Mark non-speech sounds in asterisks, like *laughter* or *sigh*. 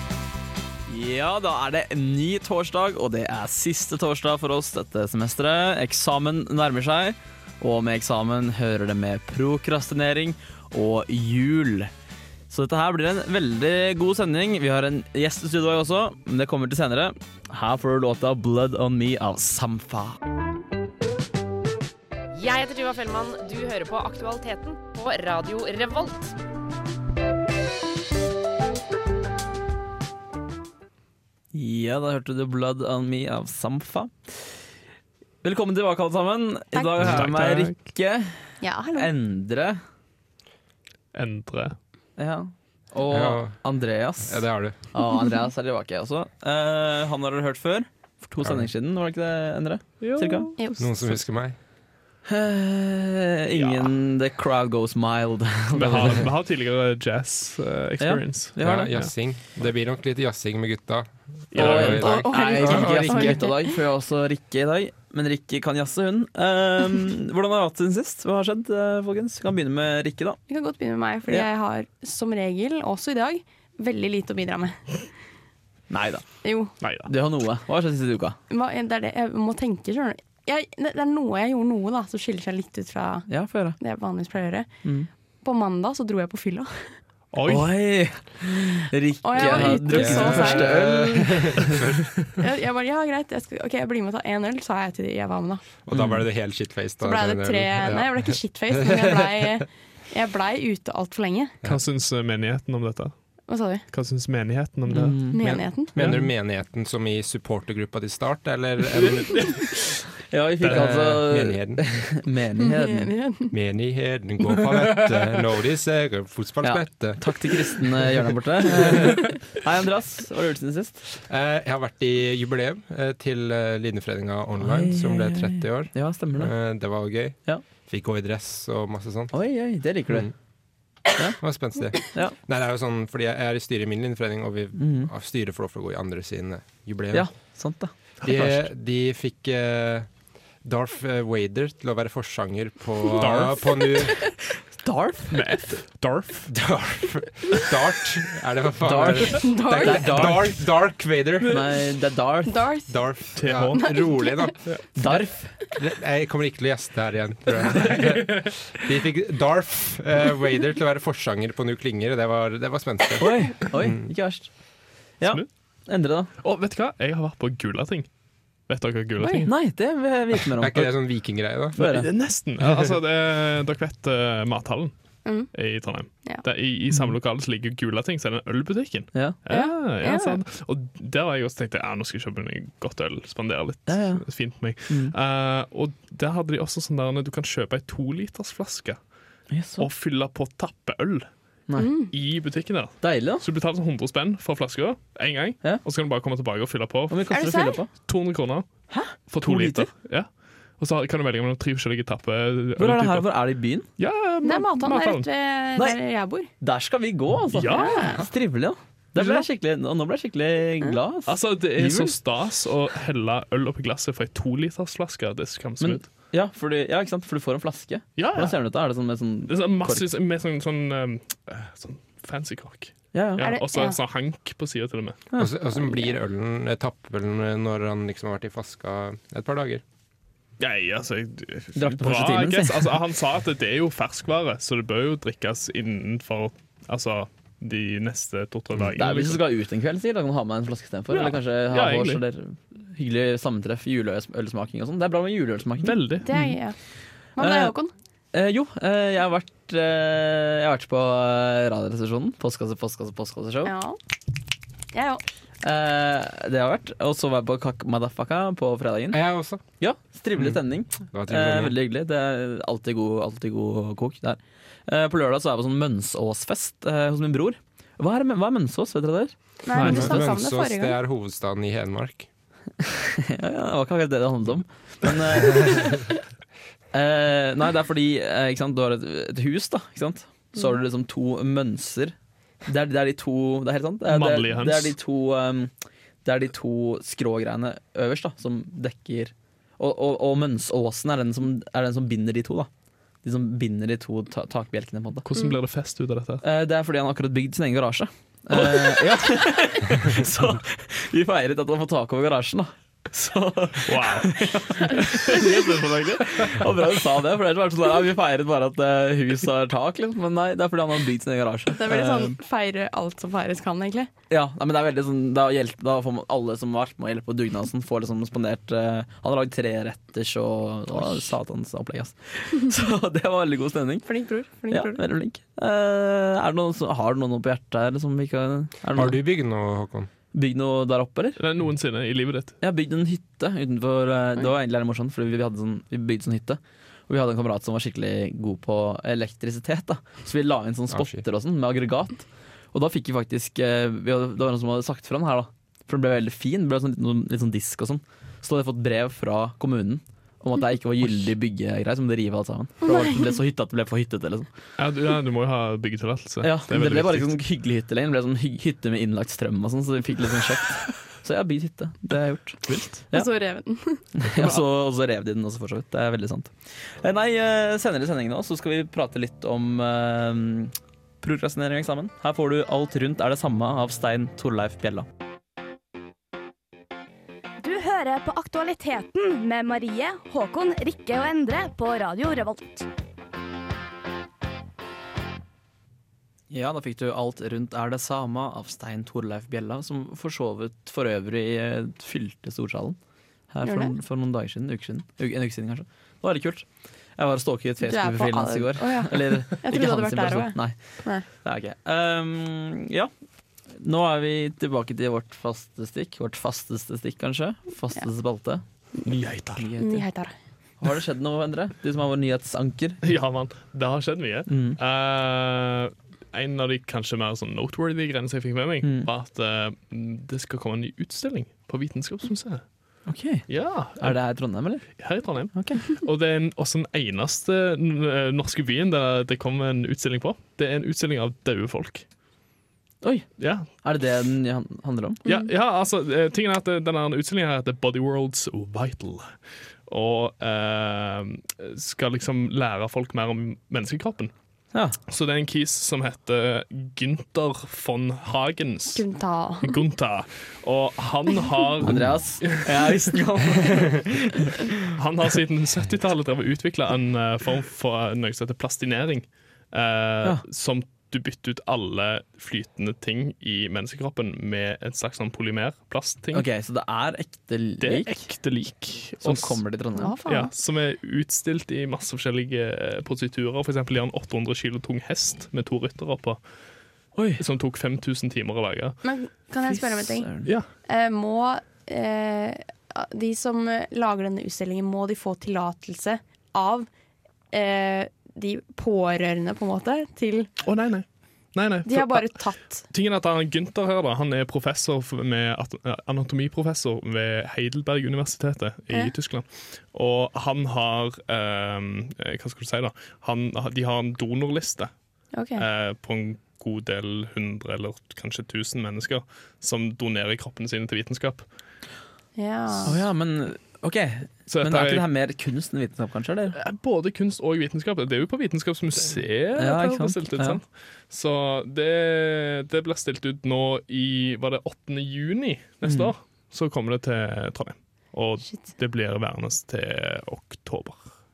Ja, da er det en ny torsdag, og det er siste torsdag for oss dette semesteret. Eksamen nærmer seg, og med eksamen hører det med prokrastinering og jul. Så dette her blir en veldig god sending. Vi har en gjest i studio også, men det kommer til senere. Her får du låta 'Blood On Me' av Samfa. Jeg heter Tuva Fellmann. Du hører på Aktualiteten på Radio Revolt. Ja, da hørte du 'Blood On Me' av Samfa. Velkommen tilbake, alle sammen. I Takk. dag har jeg Takk, med meg Rikke, Ja, hallo. Endre Endre. ja, og Ja. Andreas. Ja, det har du. Ja, Andreas er tilbake også. Eh, han har dere hørt før. For to Ja. sendinger siden, var det ikke det, Endre? Cirka. Noen som husker meg? Eh, ingen The crowd goes mild. Vi har, vi har tidligere jazz eh, experience. Vi har det. Ja, jazzing. Det blir nok litt jazzing med gutta. I dag- Og- og- Nei, jeg Rikke. kan ikke jazze Og med Rikke. gutta i dag, for jeg har også Rikke i dag. Men Rikke kan jazze, hun. Eh, hvordan har vi hatt det siden sist? Hva har skjedd, eh, folkens? Vi kan begynne med Rikke, da. Vi kan godt begynne med meg, fordi Ja. jeg har som regel, også i dag, veldig lite å bidra med. Nei da. Jo, Neida. Du har noe. Hva har skjedd siste uka? hva- det er det jeg må tenke, skjønner du. Jeg, det det er noe jeg gjorde noe da, som skiller seg litt ut fra Ja, få høre. det jeg vanligvis pleier å gjøre. Mm. På mandag så dro jeg på fylla. Oi. Oi! Rikke Oi, jeg var har ute drukket så sin første øl. Jeg, jeg bare, ja greit, jeg, skal, ok, jeg blir med og tar én øl, sa jeg til de jeg var med da. *laughs* Og da ble det helt shitface. Så blei det tre, nei jeg ble ikke shitface, men jeg blei jeg ble ute altfor lenge. Hva syns eh, menigheten om dette? Hva sa du? Hva syns menigheten om det? Mm. Mm. Menigheten? Mener du menigheten som i supportergruppa til Start, eller eller- *laughs* Ja, vi fikk Eh, altså menigheten? menigheten. *laughs* Menigheten. Menigheten går på vettet når de ser fotballspettet. Takk til kristen eh, hjørne *laughs* borte. Eh, Hei, Andreas. Hva har du gjort siden sist? Eh, Jeg har vært i jubileum eh, til eh, Linjeforeninga Oi, Online, som ble oi, oi. 30 år. Ja, stemmer det. Eh, Det var jo gøy. Ja. Fikk gå i dress og masse sånn. Oi, oi, det liker du. Mm. Det var spenstig. Ja. Nei, det er jo sånn, fordi jeg er i styret i min linjeforening, og vi Mhm. av styret får lov til å gå i andre sine jubileum. Ja, sant da. de, de fikk eh, Darth Wader til å være forsanger på Darth? På nu, Darth? Med F. Darf. Darth Dart? Er det hva faen? Darth. er det? Det Dark. er ikke- Darth, Darth Vader. Nei, det er Darth. Darth. Darth. TH. Ja, rolig, da. Darf. Jeg kommer ikke til å gjeste her igjen, tror jeg. De fikk Darth eh, Vader til å være forsanger på Nu Klinger, og det var, det var spenstig. Oi, oi, ikke verst. Ja, Smooth. Endre, da. Og vet du hva? Jeg har vært på Gulating. Vet dere hva Gulating er? Nei, det vil jeg vite mer Er ikke om. det sånn vikinggreie, da? Få høre. Nesten. Ja, Altså, det er, dere vet eh, mathallen Mm. i Trondheim. Ja. Det er, i, I samme lokale som ligger Gulating, så er det den ølbutikken. Ja. Ja, ja, ja. sant. Og der var jeg også tenkte ja, nå skal jeg kjøpe meg godt øl, spandere litt Ja, ja. fint på meg. Mm. Eh, og der hadde de også sånn der du kan kjøpe ei tolitersflaske Jaså. og fylle på tappeøl Nei. Mm. i butikken der. Deilig, da. Så du betaler sånn 100 spenn for flaska én gang, Ja. og så kan du bare komme tilbake og fylle på. Hvor mye Er koster det det å fylle på? 200 kroner for To to liter. Ja. Og så kan du velge mellom tre forskjellige tappeøltyper. Hvor er det her? Hvor er det i byen? Ja, Det er mat- mathallen det er rett ved Nei. der jeg bor. Der skal vi gå, altså. Ja. Så Trivelig, da. Det ble jeg skikkelig, og nå ble jeg skikkelig glad. ass. Altså, Det er Jul. så stas å helle øl oppi glasset fra ei tolitersflaske. Det er Men, skamsmooth. ja, for du, ja, ikke sant? For du får en flaske. Ja, ja. Hvordan ser den ut? da? Er det sånn med sånn Det er sånn massevis med sånn, sånn, um, eh, sånn fancy kork. Ja, ja. Ja, Er det- og så ja. sånn hank på sida til og med. Og så- og så blir ølen, eh, tappølen eh, når han liksom har vært i flaska et par dager. Nei, altså jeg, Drakk på Bra, første timen, I guess. altså, Han sa at det er jo ferskvare, så det bør jo drikkes innenfor altså, de neste to-tre Det dagene. er Hvis du liksom. skal ut en kveld, sikkert, da kan du ha med en flaske istedenfor. Ja. Eller kanskje ha Ja, ja, vårs egentlig. eller hyggelig sammentreff, juleølsmaking og sånn. Det er bra med juleølsmaking. Veldig. Det er, ja. Hva med deg, Mm. Eh, Håkon? Eh, jo, eh, jeg har vært eh, Jeg har vært på eh, Radioresepsjonen. Postkasse, postkasse, postkasseshow. Ja. Jeg òg. Eh, det har jeg vært. Og så var jeg på Kak Madafaka på fredagen. Jeg også. Ja, Strivelig stemning. Det var Eh, trivelig. veldig hyggelig. Det er alltid god, alltid god kok der. Eh, på lørdag så er jeg på sånn Mønsåsfest eh, hos min bror. Hva er, hva er Mønsås, vet dere det? er? Nei, men du snakket om det Mønsås forrige det gang. er hovedstaden i Hedmark. Ja, ja, det var ikke akkurat det det handlet om. Men eh, *laughs* eh, Nei, det er fordi eh, ikke sant? du har et, et hus, da. Ikke sant? Så har du liksom to mønser. Det er, det er de to Det er helt sant. Det er, det, Mannlige er- høns. det er de to um, Det er de to skrågreiene øverst da som dekker Og, og, og mønsåsen er den, som, er den som binder de to. da de som binder de to ta takbjelkene. på en måte. Hvordan blir det fest ut av *laughs* dette? Eh, Det er fordi han akkurat bygd sin egen garasje. Eh, ja. *laughs* Så vi feiret at han får tak over garasjen, da. Så *laughs* Wow. *laughs* og Bra du sa det, for ellers var det sånn ja, vi feiret bare at eh, hus har tak, liksom. Men nei, det er fordi han har bygd sin egen garasje. Det er veldig Eh, sånn feire alt som feires kan, egentlig. Ja, nei, men det er veldig sånn Da, hjelp, da får man alle som har vært med å hjelpe på dugnaden, får liksom spandert eh, Han har lagd treretters og, og satans opplegg, ass. *laughs* Så det var veldig god stemning. Flink bror. Flink Ja, bror. veldig flink. Eh, er det noen, som- har du noe på hjertet her? Som vi kan, er det Har du noe, bygd noe, Håkon? bygd noe der oppe, eller? Det er noensinne i livet ditt. Jeg har bygd en hytte utenfor eh, Det var egentlig litt morsomt, for vi, hadde sånn, vi bygde sånn hytte. Og vi hadde en kamerat som var skikkelig god på elektrisitet. da Så vi la inn sånne Ah, shit. spotter og sånn med aggregat. Og da fikk vi faktisk eh, vi hadde, Det var noen som hadde sagt fra den her, da. For den ble veldig fin. Det ble sånn, litt, litt sånn disk og sånn. Så da hadde jeg fått brev fra kommunen om at det ikke var gyldig byggegreier, så måtte de rive alt sammen. For det var- liksom, det ble så hytte at det ble for hyttete. Liksom. Ja, du, ja, du må jo ha byggetillatelse. Ja, det, veldig ble bare ikke viktig. sånn hyggelig hytte lenger. Det ble sånn hy hytte med innlagt strøm og sånn, så vi fikk litt sånn sjokk. Så jeg har bygd hytte. Det har jeg gjort. Vilt. Ja. Og så rev den. Ja, så, *laughs* og så rev de den også, for så vidt. Det er veldig sant. Eh, Nei, eh, senere i sendingen nå så skal vi prate litt om eh, prokrastinering og eksamen. Her får du Alt rundt er det samme av Stein Torleif Bjella. Du hører på Aktualiteten med Marie, Håkon, Rikke og Endre på Radio Revolt. Ja, da fikk du Alt rundt er det samme av Stein Torleif Bjella, som for så vidt for øvrig eh, fylte Storsalen her for, Gjorde noen- for noen dager siden. Uker siden. Uke- En uke siden, kanskje. Det var litt kult. Jeg var og stalket Du er på Facebook-profilen hans i all- går. Å, ja. *laughs* Eller Jeg ikke trodde du hadde hans vært der person. òg. Nei. Nei. Det er ikke jeg. Um, ja. Nå er vi tilbake til vårt faste stikk. Vårt fasteste stikk, kanskje. Fasteste spalte. Nyheter. Nyheter. Har det skjedd noe, Endre? Du som er vår nyhetsanker. *laughs* Ja, mann. Det har skjedd mye. Mm. Eh, en av de kanskje mer sånn noteworthy greiene som jeg fikk med meg, Mm. var at eh, det skal komme en ny utstilling på Vitenskapsmuseet. Ja, Er det her i Trondheim, eller? her i Trondheim. Ok. *laughs* Og det er en, også den eneste eh, norske byen der det kommer en utstilling på. Det er en utstilling av døde folk. Oi, Ja, er det det den han- handler om? ja, ja altså, eh, tingen er at eh, denne utstillingen her heter Body Worlds Vital. Og eh, skal liksom lære folk mer om menneskekroppen. Ja. Så det er en kis som heter Günther von Hagens. Kunne ta Gunther. Og han *laughs* har, Andreas, jeg visste ikke om han har siden 70-tallet drevet utvikla en eh, form for noe som heter plastinering. eh, Som du bytter ut alle flytende ting i menneskekroppen med et slags sånn polymerplastting. *laughs* Ok, så det er ekte Det er lik ekte lik. som Og s- kommer til Hva Trondheim? Ja, faen? som er utstilt i masse forskjellige eh, positurer. For eksempel i en 800 kilo tung hest med to ryttere på, Oi. som tok 5000 timer å lage. Men kan jeg spørre om en ting? Søren. Ja. Eh, må eh, de som eh, lager denne utstillingen, må de få tillatelse av eh, de pårørende, på en måte, til Å, nei, nei. Nei, nei. De har for- bare tatt Tingen er at han Günther her da, han er professor f- med, at- eh, anatomiprofessor ved Heidelberg-universitetet i Ja. Tyskland. Og han har ehm, eh, Hva skal du si, da? Han, de har en donorliste Ok. eh, på en god del hundre eller kanskje tusen mennesker som donerer kroppen sine til vitenskap. Ja. Å ja, men OK. Så Men dette er ikke det her mer kunst enn vitenskap, kanskje? Eller? Eh, Både kunst og vitenskap. Det er jo på Vitenskapsmuseet. Ja, dette ikke ble sant? stilt ut, Ja. sant? Så det, det blir stilt ut nå i Var det 8. juni neste Mm. år? Så kommer det til Trondheim. Og Shit. det blir værende til oktober.